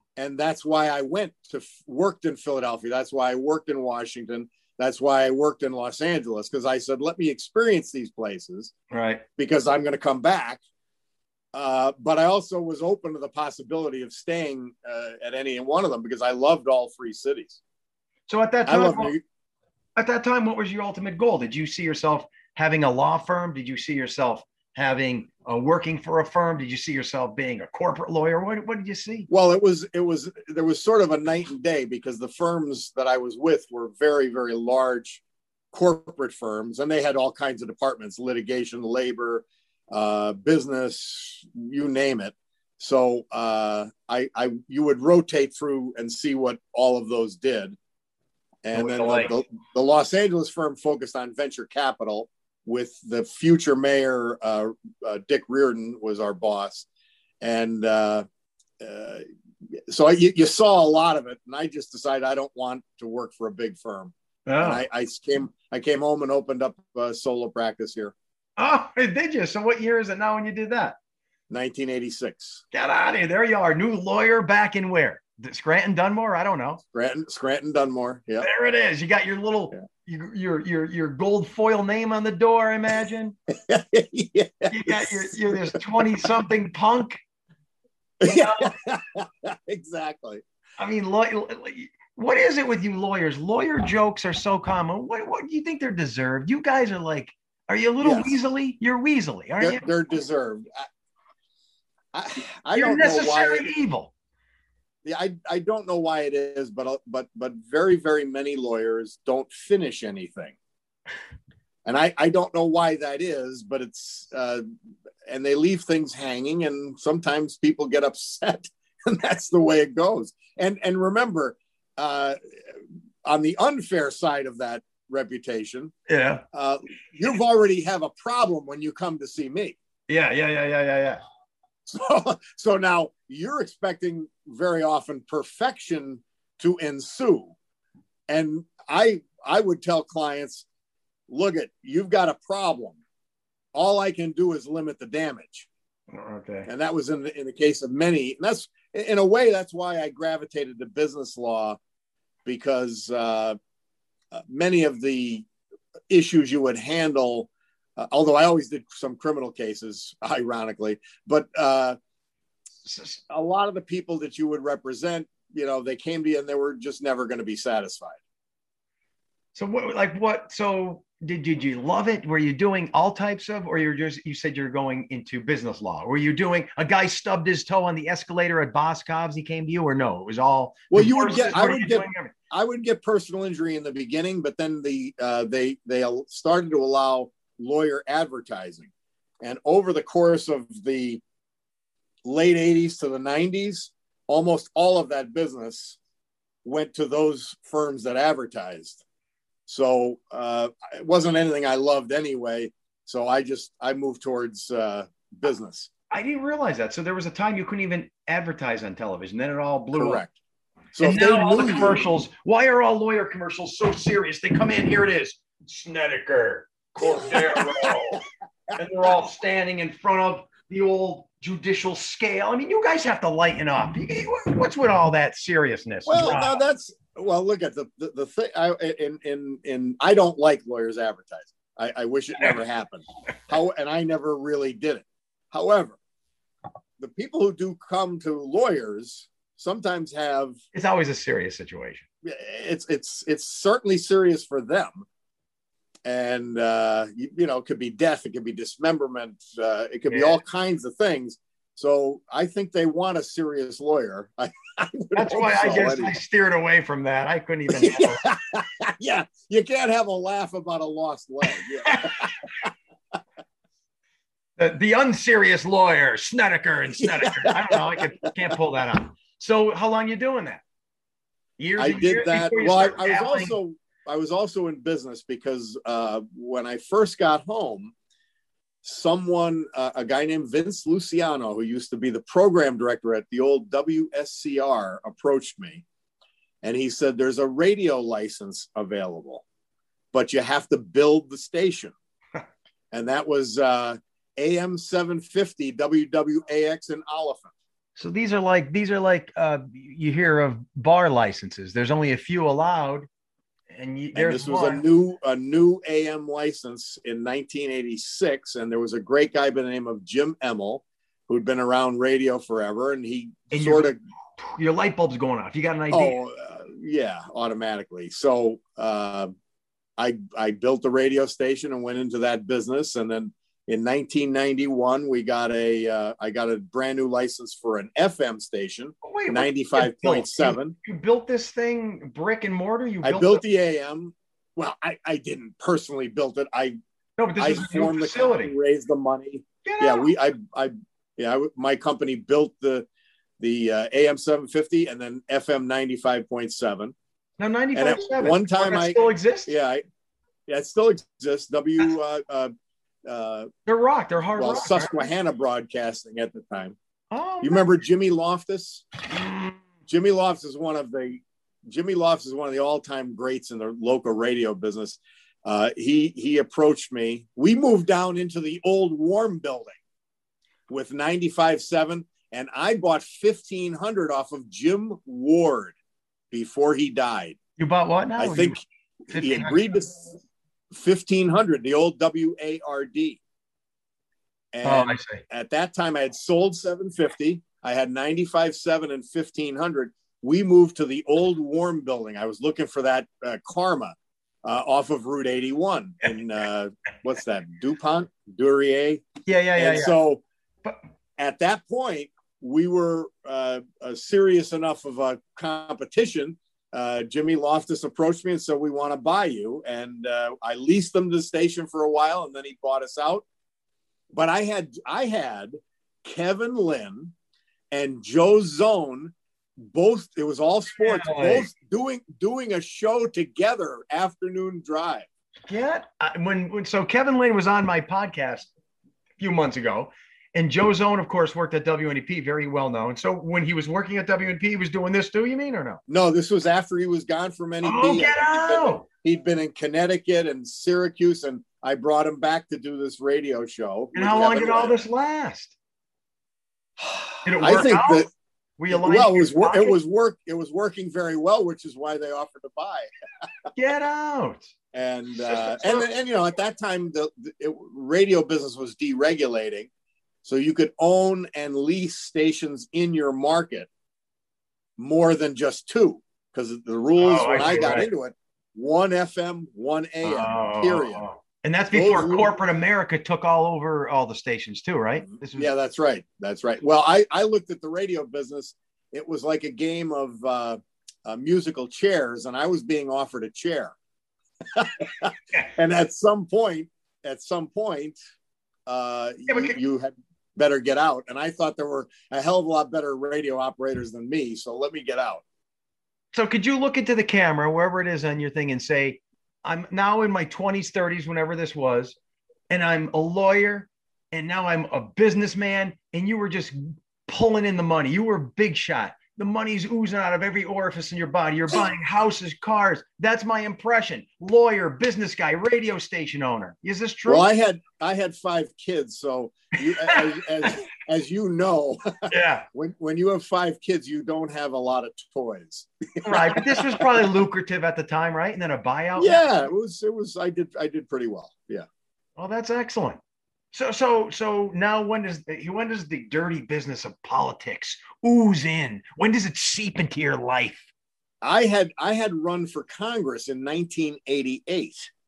and that's why I went to worked in Philadelphia. That's why I worked in Washington. That's why I worked in Los Angeles because I said, let me experience these places. Right. because I'm going to come back. Uh, but I also was open to the possibility of staying uh, at any one of them because I loved all three cities. So at that time, what- at that time, what was your ultimate goal? Did you see yourself having a law firm? Did you see yourself having uh, working for a firm? Did you see yourself being a corporate lawyer? What, what did you see? well, it was it was there was sort of a night and day because the firms that I was with were very very large corporate firms, and they had all kinds of departments: litigation, labor, uh, business, you name it. So uh, I, I you would rotate through and see what all of those did. And then the, the Los Angeles firm focused on venture capital with the future mayor, uh, uh, Dick Riordan was our boss. And uh, uh, so I, you, you saw a lot of it. And I just decided I don't want to work for a big firm. And Oh, I, I came I came home and opened up a solo practice here, oh, did you? So what year is it now when you did that? 1986. Get out of here. There you are. New lawyer back in where? Scranton Dunmore? I don't know. Scranton, Scranton Dunmore. Yeah. There it is. You got your little your, your your your gold foil name on the door, I imagine. yeah. You got your, your this 20 something punk. exactly. I mean, law- what is it with you lawyers? Lawyer jokes are so common. What, what do you think they're deserved? You guys are like, are you a little Yes. weaselly? You're weaselly, aren't They're, you? they're deserved. I, I, I You're don't know why. necessary evil. Yeah, I, I don't know why it is, but but but very very many lawyers don't finish anything, and I I don't know why that is, but it's uh, and they leave things hanging, and sometimes people get upset, and that's the way it goes. And and remember, uh, on the unfair side of that reputation, Yeah. uh, you've already have a problem when you come to see me. Yeah. Yeah. Yeah. Yeah. Yeah. Yeah. So, so now you're expecting very often perfection to ensue. And I I would tell clients, look at you've got a problem. All I can do is limit the damage. Okay. And that was in the, in the case of many. And that's in a way, that's why I gravitated to business law because uh, uh, many of the issues you would handle, uh, although I always did some criminal cases, ironically, but uh, a lot of the people that you would represent, you know, they came to you and they were just never going to be satisfied. So what, like what? So did, did you love it? Were you doing all types of, or you're just, you said you're going into business law? Were you doing, a guy stubbed his toe on the escalator at Boscov's, he came to you or no? It was all. Well, you would get- I would get- I would get personal injury in the beginning, but then the uh, they they started to allow lawyer advertising, and over the course of the late '80s to the '90s, almost all of that business went to those firms that advertised. So uh, it wasn't anything I loved anyway. So I just I moved towards uh, business. I didn't realize that. So there was a time you couldn't even advertise on television. Then it all blew up. Correct. So and now all the knew you- commercials. Why are all lawyer commercials so serious? They come in. Here it is. Snedeker, Cordaro, and they're all standing in front of the old judicial scale. I mean, you guys have to lighten up. What's with all that seriousness? Well, Wow. now that's well. Look at the the, the thing. I in in in I don't like lawyers advertising. I, I wish it never happened. How and I never really did it. However, the people who do come to lawyers sometimes have it's always a serious situation. it's it's it's certainly serious for them and uh you, you know it could be death it could be dismemberment uh it could be all kinds of things so i think they want a serious lawyer I, I That's why I so, guess anyway. I steered away from that. I couldn't even. yeah. yeah you can't have a laugh about a lost leg yeah. the, the unserious lawyer, Snedeker and Snedeker. I don't know. I could, can't pull that out. So how long you doing that? Years. i did years that well I, I was also i was also in business because uh when i first got home someone uh, a guy named vince luciano who used to be the program director at the old wscr approached me and he said there's a radio license available but you have to build the station and that was uh am 750 wwax in Olyphant So these are like these are like uh, you hear of bar licenses. There's only a few allowed, and, you, and this was a new a new AM license in 1986, and there was a great guy by the name of Jim Emmel who'd been around radio forever, and he And sort of your light bulb's going off. You got an idea? oh uh, yeah automatically. So uh, I I built the radio station and went into that business, and then in 1991 we got a uh, I got a brand new license for an FM station, Oh, what you built? 95.7. You, built this thing brick and mortar. You I built, built the AM. Well, I, I didn't personally build it. I no, but this I is a new formed the facility. raised the money. Get Yeah, out. we I I yeah I, my company built the the uh, AM 750 and then FM 95.7. now ninety five seven. one time I- still exists. Yeah, I, yeah, it still exists. W uh, uh, uh, they're rock. They're hard well rock. Susquehanna Broadcasting at the time. Oh, You remember Jimmy Loftus? Jimmy Loftus is one of the Jimmy Loftus is one of the all-time greats in the local radio business. Uh, he he approached me. We moved down into the old Warm building with 95.7, and I bought 1500 off of Jim Ward before he died. You bought what now? I think he agreed to 1500, the old W A R D. Oh, And I see. at that time I had sold 750. I had 95.7 and 1500. We moved to the old Warm building. I was looking for that uh, Karma uh, off of Route 81 in uh, what's that? DuPont, Duryea. Yeah, yeah, yeah, and yeah. so at that point, we were uh, uh, serious enough of a competition. Uh, Jimmy Loftus approached me and said, "We want to buy you." And uh, I leased them to the station for a while, and then he bought us out. But I had I had Kevin Lynn and Joe Zone both. It was all sports. Really? Both doing doing a show together, afternoon drive. Yeah. When, when so Kevin Lynn was on my podcast a few months ago, and Joe Zone, of course, worked at WNEP, very well known. So when he was working at WNEP, he was doing this too. You mean or no? No, this was after he was gone from NEP. Oh, get out! he'd been in Connecticut and Syracuse, and I brought him back to do this radio show. And how long did all this last? Did it work I think out? that we lying well, it was wor- it was work it was working very well, which is why they offered to buy. Get out! And uh, and and you know at that time the, the it, radio business was deregulating, so you could own and lease stations in your market more than just two because the rules Oh, when I, see, got right. into it one FM, one AM. Oh, period. And that's before Those- corporate America took all over all the stations too, right? This was, Yeah, that's right. That's right. Well, I I looked at the radio business. It was like a game of uh, uh, musical chairs, and I was being offered a chair. and at some point, at some point, uh, Yeah, you, can- you had better get out. And I thought there were a hell of a lot better radio operators than me, so let me get out. So could you look into the camera, wherever it is on your thing, and say, I'm now in my 20s, 30s, whenever this was, and I'm a lawyer, and now I'm a businessman, and you were just pulling in the money. You were a big shot. The money's oozing out of every orifice in your body. You're buying houses, cars. That's my impression. Lawyer, business guy, radio station owner. Is this true? Well, I had I had five kids, so you, as, as as you know, yeah. when when you have five kids, you don't have a lot of toys. Right. But this was probably lucrative at the time, right? And then a buyout. Yeah, it was it was I did I did pretty well. Yeah. Well, that's excellent. So, so, so now when does the, when does the dirty business of politics ooze in? When does it seep into your life? I had I had run for Congress in 1988